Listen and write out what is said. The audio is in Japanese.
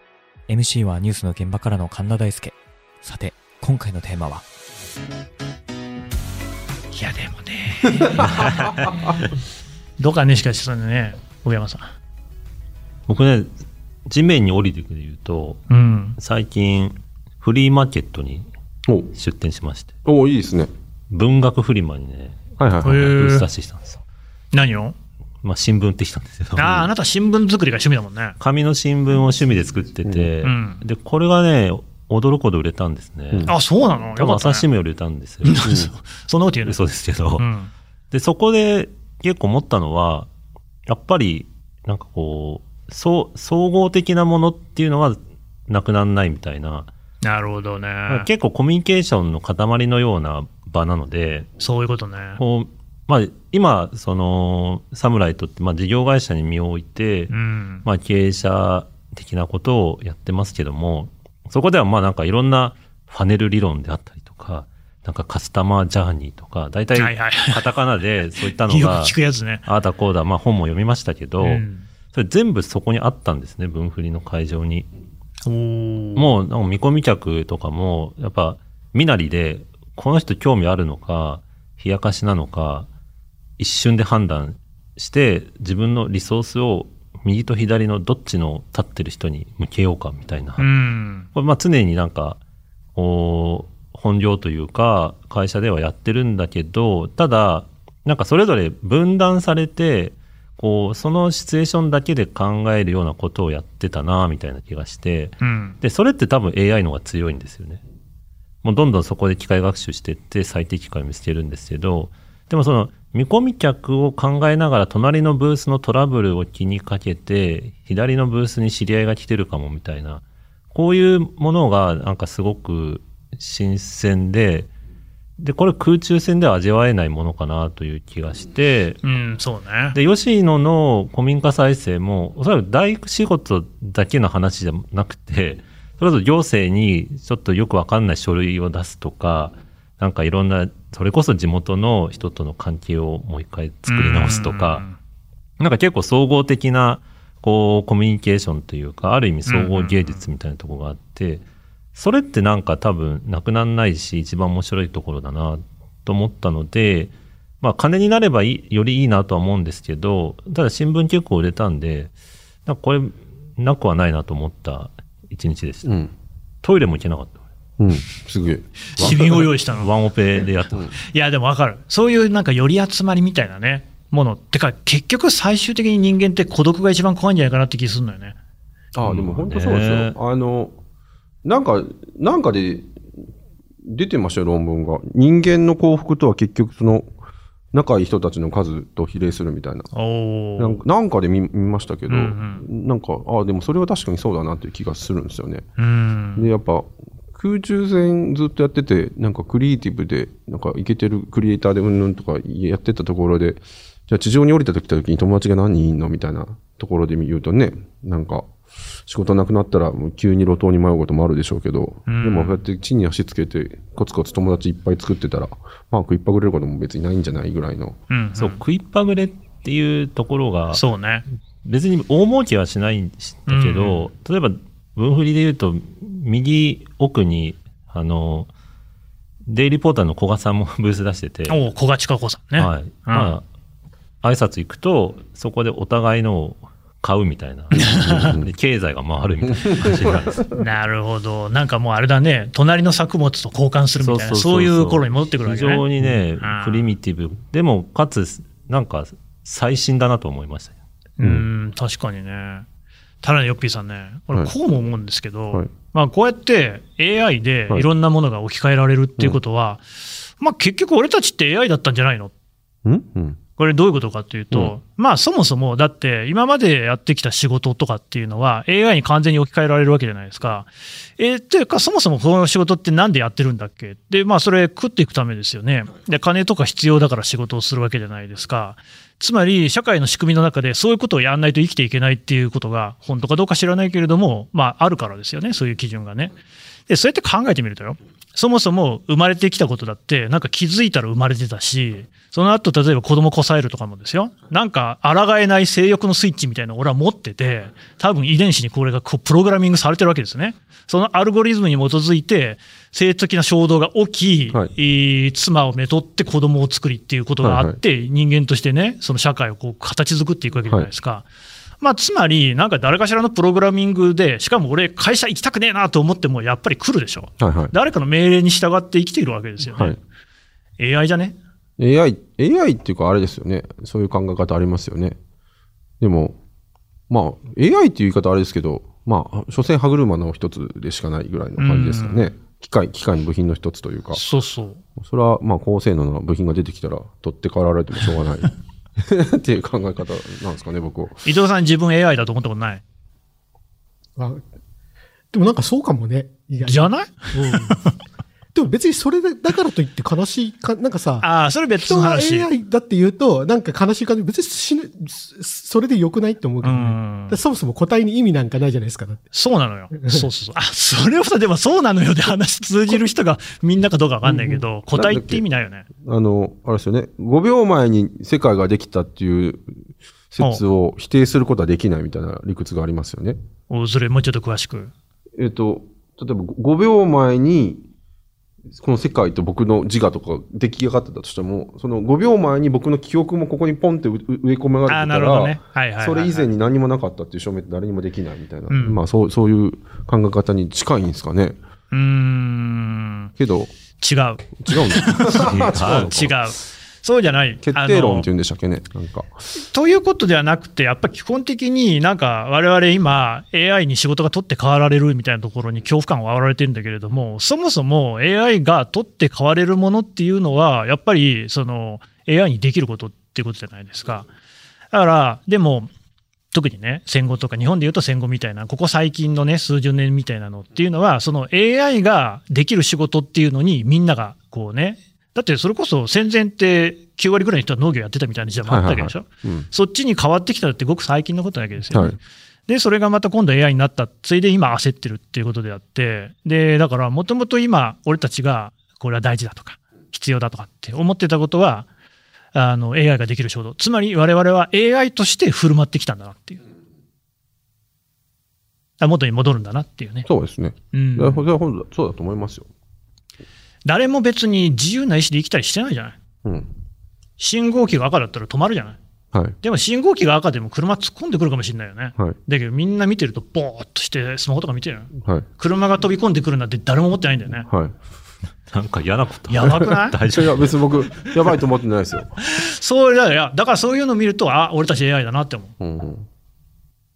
MC はニュースの現場からの神田大輔さて今回のテーマはいやでもね どうかねしかしそうだね小山さ僕ね地面に降りてくるで言うとんうん最近フリーマーケットにお出店しましておいいですね。文学フリマにねはいはいはい。へーブース出してきたんですよ、何をまあ、新聞ってきたんですけどあああなた新聞作りが趣味だもんね紙の新聞を趣味で作ってて、うんでこれがね驚くほど売れたんですね、うんあそうなのよ多か分った、朝ね、日新聞より売れた んですよ、そんなこと言うの嘘ですけど、うんでそこで結構思ったのはやっぱりなんかこうそう総合的なものっていうのがなくならないみたいな、なるほどね結構コミュニケーションの塊のような場なのでそういうことねこう、まあ、今そのサムライトって、まあ、事業会社に身を置いて、うんまあ、経営者的なことをやってますけども、そこではまあなんかいろんなファネル理論であったりとか、なんかカスタマージャーニーとか、大体はいはいカタカナでそういった のよくが、聞くやつねああだこうだ、まあ本も読みましたけど、うんそれ全部そこにあったんですね、文振りの会場に。おーもうなんか見込み客とかも、やっぱ身なりで、この人興味あるのか、冷やかしなのか、一瞬で判断して、自分のリソースを右と左のどっちの立ってる人に向けようかみたいな。うんこれまあ常になんか、こう本業というか、会社ではやってるんだけど、ただ、なんかそれぞれ分断されて、こう、そのシチュエーションだけで考えるようなことをやってたな、みたいな気がして、うんで、それって多分 AI の方が強いんですよね。もうどんどんそこで機械学習してって最適化を見つけるんですけど、でもその見込み客を考えながら隣のブースのトラブルを気にかけて、左のブースに知り合いが来てるかもみたいな、こういうものがなんかすごく新鮮で、で、これ空中戦では味わえないものかなという気がして、うんそうねで、吉野の古民家再生も、おそらく大工仕事だけの話じゃなくて、それこそ行政にちょっとよくわかんない書類を出すとか、なんかいろんな、それこそ地元の人との関係をもう一回作り直すとか、なんか結構総合的な、こう、コミュニケーションというか、ある意味総合芸術みたいなところがあって、それってなんか多分なくなんないし、一番面白いところだなと思ったので、まあ金になればいいよりいいなとは思うんですけど、ただ新聞結構売れたんで、なんかこれ、なくはないなと思った一日でした。うん。トイレも行けなかった。うん。すげえ。市民を用意したのワンオペでやった。いやでもわかるそういうなんか寄り集まりみたいなねものてか結局最終的に人間って孤独が一番怖いんじゃないかなって気するのよねああ、でも本当そうですよ。ねあの、なんか、なんかで出てましたよ、論文が。人間の幸福とは結局その、仲いい人たちの数と比例するみたいな。おなんおかなんかで見見ましたけど、うんなんか、ああ、でもそれは確かにそうだなという気がするんですよね。うんでやっぱ空中戦ずっとやっててなんかクリエイティブでなんかイケてるクリエイターでうんぬんとかやってたところでじゃあ地上に降りた時来た時に友達が何人いんのみたいなところで言うとねなんか仕事なくなったらもう急に路頭に迷うこともあるでしょうけど、うんでもこうやって地に足つけてコツコツ友達いっぱい作ってたらマークいっぱいくれることも別にないんじゃないぐらいのうんそう、食いっぱぐれっていうところが、そうね別に大儲けはしないんだけど、例えば文振りで言うと右奥にあのデイリーポーターの古賀さんも ブース出してて、おお古賀千佳子さんね、はいまあ、挨拶行くとそこでお互いのを買うみた いなで経済が回るみたいな感じなんですなるほどなんかもうあれだね隣の作物と交換するみたいなそういう頃に戻ってくるわ非けね常にねうんプリミティブでもかつなんか最新だなと思いましたねうん、確かにね。ただね、ヨッピーさんね、俺、はいこうも思うんですけど、はいまあ、こうやって AI ではいいろんなものが置き換えられるっていうことは、まあ、結局、俺たちって AI だったんじゃないのうんうんこれ、どういうことかっていうと、まあ、そもそも、だって、今までやってきた仕事とかっていうのは、AI に完全に置き換えられるわけじゃないですか。えー、っていうか、そもそもこの仕事ってなんでやってるんだっけで、まあ、それ食っていくためですよね。で、金とか必要だから仕事をするわけじゃないですか。つまり、社会の仕組みの中でそういうことをやらないと生きていけないっていうことが、本当かどうか知らないけれども、まあ、あるからですよね。そういう基準がね。で、そうやって考えてみるとよ。そもそも生まれてきたことだって、なんか気づいたら生まれてたし、その後、例えば子供こさえるとかもですよ。なんか、抗えない性欲のスイッチみたいなのを俺は持ってて、多分遺伝子にこれがこうプログラミングされてるわけですね。そのアルゴリズムに基づいて、性的な衝動が起き、はいえー妻をめとって子供を作りっていうことがあって、人間としてね、その社会をこう形作っていくわけじゃないですか。まあ、つまり、なんか誰かしらのプログラミングで、しかも俺、会社行きたくねえなと思っても、やっぱり来るでしょ。はいはい。誰かの命令に従って生きているわけですよね。はい AI じゃね AI、AI っていうかあれですよね。そういう考え方ありますよね。でも、まあ、AI っていう言い方あれですけど、まあ、所詮歯車の一つでしかないぐらいの感じですかね。機械、機械の部品の一つというか。そうそう。それは、まあ、高性能な部品が出てきたら、取って代わられてもしょうがない。 っていう考え方なんですかね、僕は。伊藤さん、自分 AI だと思ったことないあでもなんかそうかもね。意外にじゃないうんでも別にそれでだからといって悲しいか、なんかさ、ああ、それ別人のが話。 AI だって言うと、なんか悲しい感じ、別に死ぬ、そそれで良くないって思うけうどね。だんから。そもそも個体に意味なんかないじゃないですか。だってそうなのよ。そうそうそう。あ、それをさ、でもそうなのよで話通じる人がみんなかどうかわかんないけど、個体って意味ないよね。あの、あれですよね。5秒前に世界ができたっていう説を否定することはできないみたいな理屈がありますよね。おそれもうちょっと詳しく。えっ、と、例えば5秒前に、この世界と僕の自我とか出来上がってたとしても、その5秒前に僕の記憶もここにポンって植え込められてああ、なたるほら、どね。はいはいはいはい。それ以前に何もなかったっていう証明って誰にもできないみたいな、うんまあそうそういう考え方に近いんですかね。うーん。け違ど、う。違 うんだ 違うのか違う。そうじゃない。決定論っあのていうんでしたっけね、なんか。ということではなくて、やっぱ基本的になんか我々今 AI に仕事が取って代わられるみたいなところに恐怖感を煽られてるんだけれども、そもそも AI が取って代われるものっていうのは、やっぱりその AI にできることっていうことじゃないですか。だから、でも、特にね、戦後とか、日本でいうと戦後みたいな、ここ最近のね、数十年みたいなのっていうのは、その AI ができる仕事っていうのに、みんながこうね、だってそれこそ戦前って9割ぐらいの人は農業やってたみたいな時代もあったわけでしょ。うんそっちに変わってきたのってごく最近のことなわけですよね、はいで、それがまた今度 AI になった、ついで今焦ってるっていうことであって、で、だからもともと今、俺たちがこれは大事だとか、必要だとかって思ってたことは、あの、AI ができる衝動。つまり我々は AI として振る舞ってきたんだなっていう。あ元に戻るんだなっていうね。そうですね。うんいやそれは本当そうだと思いますよ。誰も別に自由な意思で生きたりしてないじゃない。うん。信号機が赤だったら止まるじゃない。はい。でも信号機が赤でも車突っ込んでくるかもしれないよね。はい。だけどみんな見てると、ぼーっとして、スマホとか見てるよはい。車が飛び込んでくるなんて誰も思ってないんだよね。はい。なんか嫌なこと。やばくない 大い丈や、夫。別に僕、やばいと思ってないですよ。そうだよいや。だからそういうのを見ると、あ、俺たち AI だなって思う。うん、